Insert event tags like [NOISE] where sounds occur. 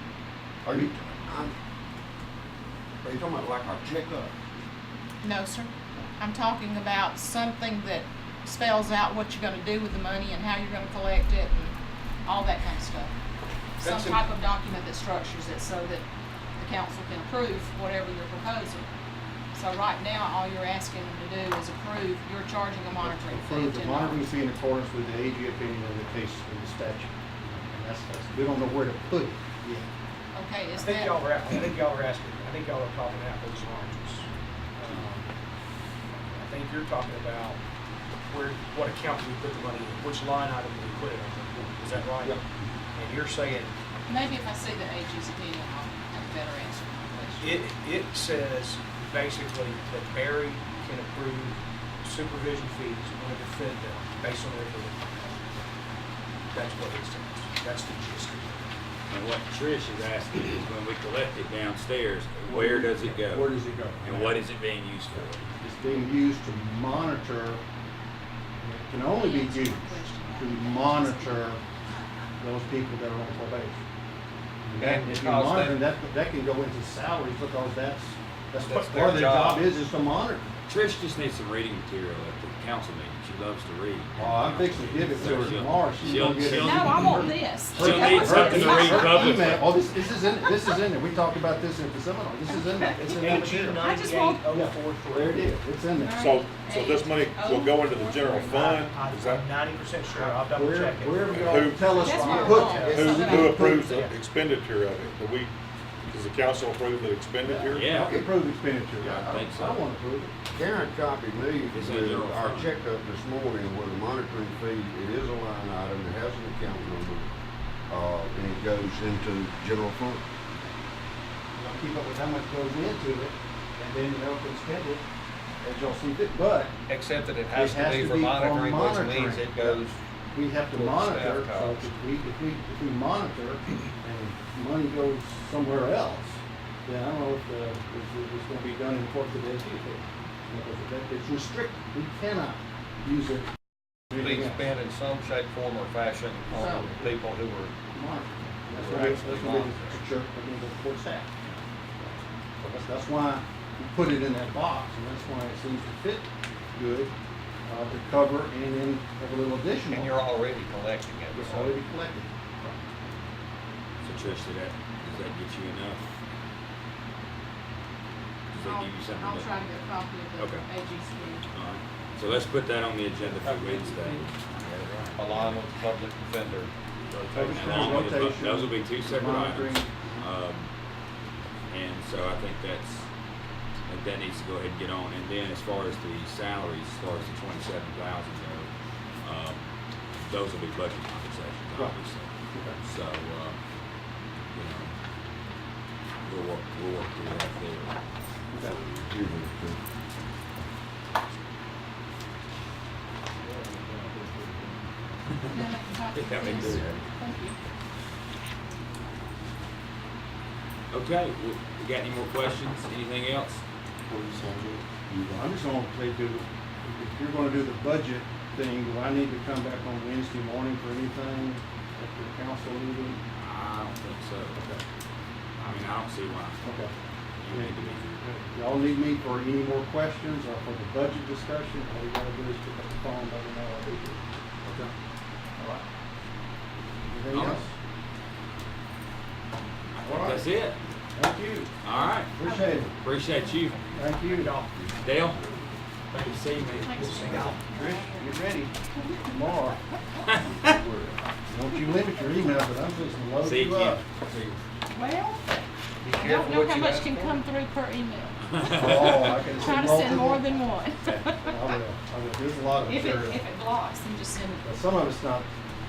Are you, I'm, are you talking about like a checkup? No, sir. I'm talking about something that spells out what you're gonna do with the money and how you're gonna collect it and all that kind of stuff. Some That's a- type of document that structures it so that the council can approve whatever you're proposing. So right now, all you're asking them to do is approve, you're charging a monitoring fee of approve the ten monitoring dollars. fee in accordance with the AG opinion of the case of the statute. And that's, that's, we don't know where to put it yet. Okay, I is think that, y'all were, I think y'all were asking, I think y'all are talking apples and oranges. Um, I think you're talking about where, what account we put the money in, which line item we put it on, is that right? And you're saying, maybe if I see the AG's opinion, I'll have a better answer to my question. it, it says basically that Barry can approve supervision fees on a defendant based on their belief. That's what it says, that's the gist of it. And what Trish is asking is when we collect it downstairs, where does it go? Where does it go? And what is it being used for? It's being used to monitor, and it can only be used to monitor those people that are on probation. And that- if you Because monitor, they- that, that can go into salaries because that's, that's what That's their part of their job job. is, is to monitor. Trish just needs some reading material at the council meeting. She loves to read. Oh, I'm fixing to give it to her So she'll- tomorrow. She's she'll- gonna get it. No, she'll- I want this. She'll That need was something it. to read publicly. Email- Oh, this, this is in, this is in there. We talked about this at the seminar. This is in there. It's in that AG material. I just want- ninety-eight oh four There it is. It's in there. So, so this money will go into the general fund, is that, I'm ninety percent sure, I'll double Where, check it. where we all tell us That's to what I put want. it. who, It's not who gonna- approves the expenditure of it? Do we, does the council approve the expenditure? Yeah. I can approve expenditure. Yeah, I think so. I wanna approve it. Karen copied me It's with in your our fund. checkup this morning with the monitoring fee. It is a line item, it has an account number, uh, and it goes into general fund. I'll keep up with how much goes into it, and then you know, can spend it, as y'all see fit, but Except that it has It to be for monitoring, which means monitoring. it goes, we have to Well, monitor, staff so costs. if we, if we, if we monitor and money goes somewhere else, then I don't know if, uh, if it's gonna be done in accordance with the AG Because that, it's restricted, we cannot use it. for anything being else. spent in some shape, form, or fashion on So- people who were, Monitoring. That's what, We're we- actually that's what we, monitoring. the church, I mean, the court staff. So That's, that's why we put it in that box, and that's why it seems to fit good, uh, to cover and then have a little additional. and you're already collecting it, It's so. already collected. So Trish, did that, does that get you enough? Does that I'll, give you something? I'll to- try to get a copy of the Okay. AG's opinion. All right. So let's put that on the agenda for Wednesday. Along with the public defender. uh, Along with the- Rotation, Those will be two separate monitoring. items. Um, And so I think that's, I think that needs to go ahead and get on. And then as far as the salaries, as far as the twenty-seven thousand go, um, those will be budget conversations, Right. obviously. Okay. So, uh, you know, we'll work, we'll work through that there. Then I can copy Yeah, they do this. that. Thank you. Okay, well, you got any more questions? Anything else? I'm just gonna say, do, if you're gonna do the budget thing, do I need to come back on Wednesday morning for anything at the council meeting? I don't think so. I mean, I don't see why Okay. you need to be here. Y'all need me for any more questions or for the budget discussion, all you gotta do is pick up the phone, let me know I'll be here. Okay. All right. Anything All right. else? I All think right. that's it. Thank you, All right. appreciate it, Appreciate you. thank you. Y'all. Dale, thank you, see you, man. Thanks. Rich, get ready tomorrow. Don't you limit your email, but I'm just gonna load See you, you Ken. up. Well, I Be careful don't know what how you much ask can for. come through per email. Oh, I can Try to send more than one. [LAUGHS] I will, I will, there's a lot of If it, material. if it blocks, then just send But it. Some of it's not,